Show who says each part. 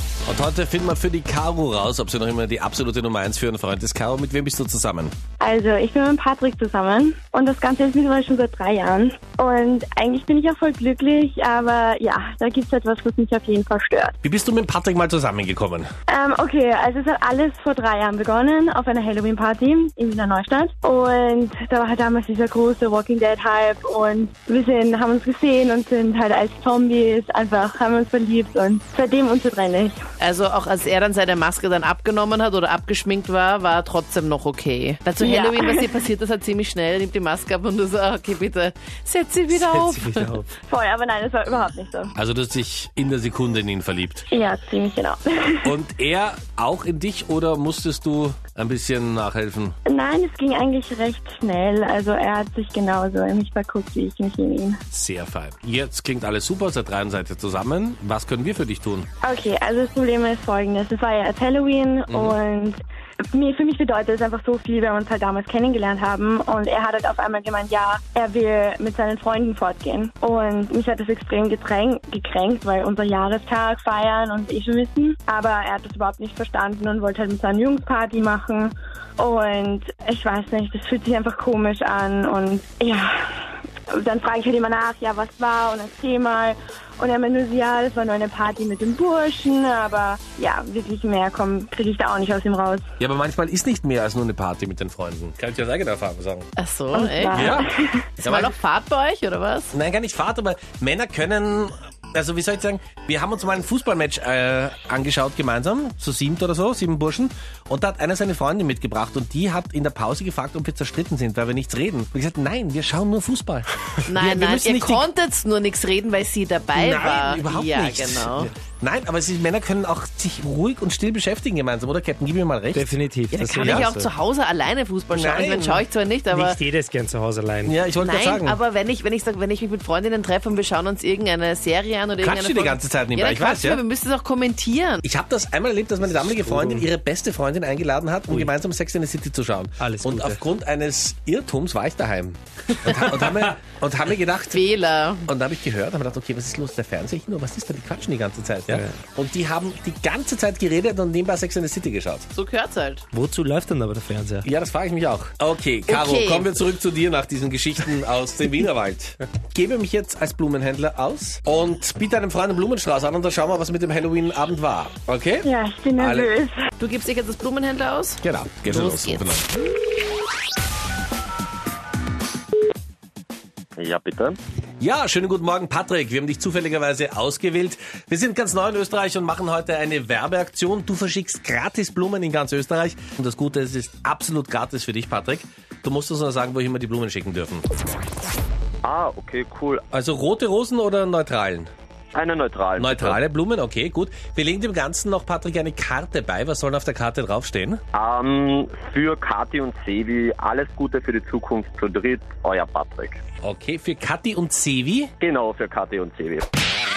Speaker 1: Und heute finden wir für die Caro raus, ob sie noch immer die absolute Nummer eins für ihren Freund ist. Caro, mit wem bist du zusammen?
Speaker 2: Also, ich bin mit Patrick zusammen und das Ganze ist mittlerweile schon seit drei Jahren. Und eigentlich bin ich auch voll glücklich, aber ja, da gibt es etwas, was mich auf jeden Fall stört.
Speaker 1: Wie bist du mit Patrick mal zusammengekommen?
Speaker 2: Ähm, okay, also es hat alles vor drei Jahren begonnen auf einer Halloween-Party in Wiener Neustadt. Und da war halt damals dieser große Walking Dead-Hype und wir sind, haben uns gesehen und sind halt als Zombies einfach, haben uns verliebt und seitdem unzertrennlich.
Speaker 3: Also auch als er dann seine Maske dann abgenommen hat oder abgeschminkt war, war er trotzdem noch okay. Weil zu
Speaker 2: Ja.
Speaker 3: Halloween, was hier passiert ist, halt ziemlich schnell, er nimmt die Maske ab und du so, ah, okay, bitte, setz sie wieder auf.
Speaker 2: Voll, aber nein, das war überhaupt nicht so.
Speaker 1: Also du hast dich in der Sekunde in ihn verliebt.
Speaker 2: Ja, ziemlich genau.
Speaker 1: Und er auch in dich oder musstest du ein bisschen nachhelfen?
Speaker 2: Nein, es ging eigentlich recht schnell. Also er hat sich genauso in mich verguckt, wie ich mich in ihn.
Speaker 1: Sehr fein. Jetzt klingt alles super, seit drei und Seite zusammen. Was können wir für dich tun?
Speaker 2: Okay, also das Problem ist folgendes. Es war ja erst Halloween und mir, für mich bedeutet es einfach so viel, weil wir uns halt damals kennengelernt haben. Und er hat halt auf einmal gemeint, ja, er will mit seinen Freunden fortgehen. Und mich hat das extrem getränk, gekränkt, weil unser Jahrestag feiern und eh schon wissen. Aber er hat das überhaupt nicht verstanden und wollte halt mit seinen Jungs Party machen. Und ich weiß nicht, das fühlt sich einfach komisch an. Und ja, dann frage ich halt immer nach, ja, was war und erzähl mal. Und er meinte nur, so, ja, das war nur eine Party mit dem Burschen, aber ja, wirklich mehr kommen kriege ich da auch nicht aus ihm raus.
Speaker 1: Ja, aber manchmal ist nicht mehr als nur eine Party mit den Freunden. Kann ich aus eigener Erfahrung sagen.
Speaker 3: Ach so, echt?
Speaker 2: Ja.
Speaker 1: Ja.
Speaker 3: Ist mal noch Fahrt bei euch, oder was?
Speaker 1: Nein, gar nicht Fahrt, aber Männer können, also wie soll ich sagen, wir haben uns mal ein Fußballmatch äh, angeschaut gemeinsam, zu siebt oder so, sieben Burschen, und da hat einer seine Freundin mitgebracht und die hat in der Pause gefragt, ob wir zerstritten sind, weil wir nichts reden. Und ich gesagt, nein, wir schauen nur Fußball.
Speaker 3: Nein,
Speaker 1: wir, wir
Speaker 3: nein,
Speaker 1: müssen
Speaker 3: ihr
Speaker 1: nicht die-
Speaker 3: konntet nur nichts reden, weil sie dabei
Speaker 1: Nein,
Speaker 3: war.
Speaker 1: überhaupt
Speaker 3: ja,
Speaker 1: nicht.
Speaker 3: genau.
Speaker 1: Nein, aber sie, Männer können auch sich ruhig und still beschäftigen gemeinsam, oder Captain? Gib mir mal recht.
Speaker 4: Definitiv.
Speaker 3: Ja, da
Speaker 4: das
Speaker 3: kann
Speaker 4: sehe
Speaker 3: ich auch
Speaker 4: so.
Speaker 3: zu Hause alleine Fußball schauen. Ich
Speaker 1: Nein.
Speaker 3: meine, schaue ich zwar nicht, aber...
Speaker 4: Nicht jedes gern zu Hause allein.
Speaker 1: Ja, ich wollte gerade
Speaker 3: Nein,
Speaker 1: sagen.
Speaker 3: aber wenn ich, wenn, ich sag, wenn ich mich mit Freundinnen treffe und wir schauen uns irgendeine Serie an oder
Speaker 1: Quatsch
Speaker 3: irgendeine
Speaker 1: die
Speaker 3: Folge-
Speaker 1: ganze Zeit nebenbei,
Speaker 3: ja, dann
Speaker 1: ich weiß,
Speaker 3: quatschen wir,
Speaker 1: ja.
Speaker 3: Wir müssen es auch kommentieren.
Speaker 1: Ich habe das einmal erlebt, dass meine damalige Freundin ihre beste Freundin eingeladen hat, um gemeinsam Sex in the City zu schauen.
Speaker 4: Alles
Speaker 1: und
Speaker 4: Gute.
Speaker 1: aufgrund eines Irrtums war ich daheim. Und, ha- und, haben, wir, und haben wir gedacht,
Speaker 3: Fehler.
Speaker 1: und da habe ich gehört, haben wir gedacht, okay, was ist los? Der Fernseher hin, was ist da? Die quatschen die ganze Zeit. Ja?
Speaker 4: Ja.
Speaker 1: Und die haben die ganze Zeit geredet und nebenbei Sex in the City geschaut.
Speaker 3: So gehört's halt.
Speaker 4: Wozu läuft denn aber der Fernseher?
Speaker 1: Ja, das frage ich mich auch. Okay, Caro,
Speaker 3: Okay.
Speaker 1: kommen wir zurück zu dir nach diesen Geschichten aus dem Wienerwald. Gebe mich jetzt als Blumenhändler aus und biete einem Freund einen Blumenstrauß an und dann schauen wir, was mit dem Halloween-Abend war. Okay?
Speaker 2: Ja, ich bin
Speaker 1: Alle-
Speaker 2: nervös.
Speaker 3: Du gibst dich jetzt als Blumenhändler aus?
Speaker 1: Genau. Geht
Speaker 3: Los geht's.
Speaker 5: Ja, bitte.
Speaker 1: Ja, schönen guten Morgen, Patrick. Wir haben dich zufälligerweise ausgewählt. Wir sind ganz neu in Österreich und machen heute eine Werbeaktion. Du verschickst gratis Blumen in ganz Österreich. Und das Gute ist, es ist absolut gratis für dich, Patrick. Du musst uns nur sagen, wohin wir die Blumen schicken dürfen.
Speaker 5: Ah, okay, cool.
Speaker 1: Also rote Rosen oder neutralen?
Speaker 5: Eine neutrale.
Speaker 1: Neutrale Blumen, okay, gut. Wir legen dem Ganzen noch, Patrick, eine Karte bei. Was soll auf der Karte draufstehen?
Speaker 5: Ähm, für Kati und Sevi alles Gute für die Zukunft. Zu dritt, euer Patrick.
Speaker 1: Okay, für Kathi und Sevi.
Speaker 5: Genau, für Kati und Sevi.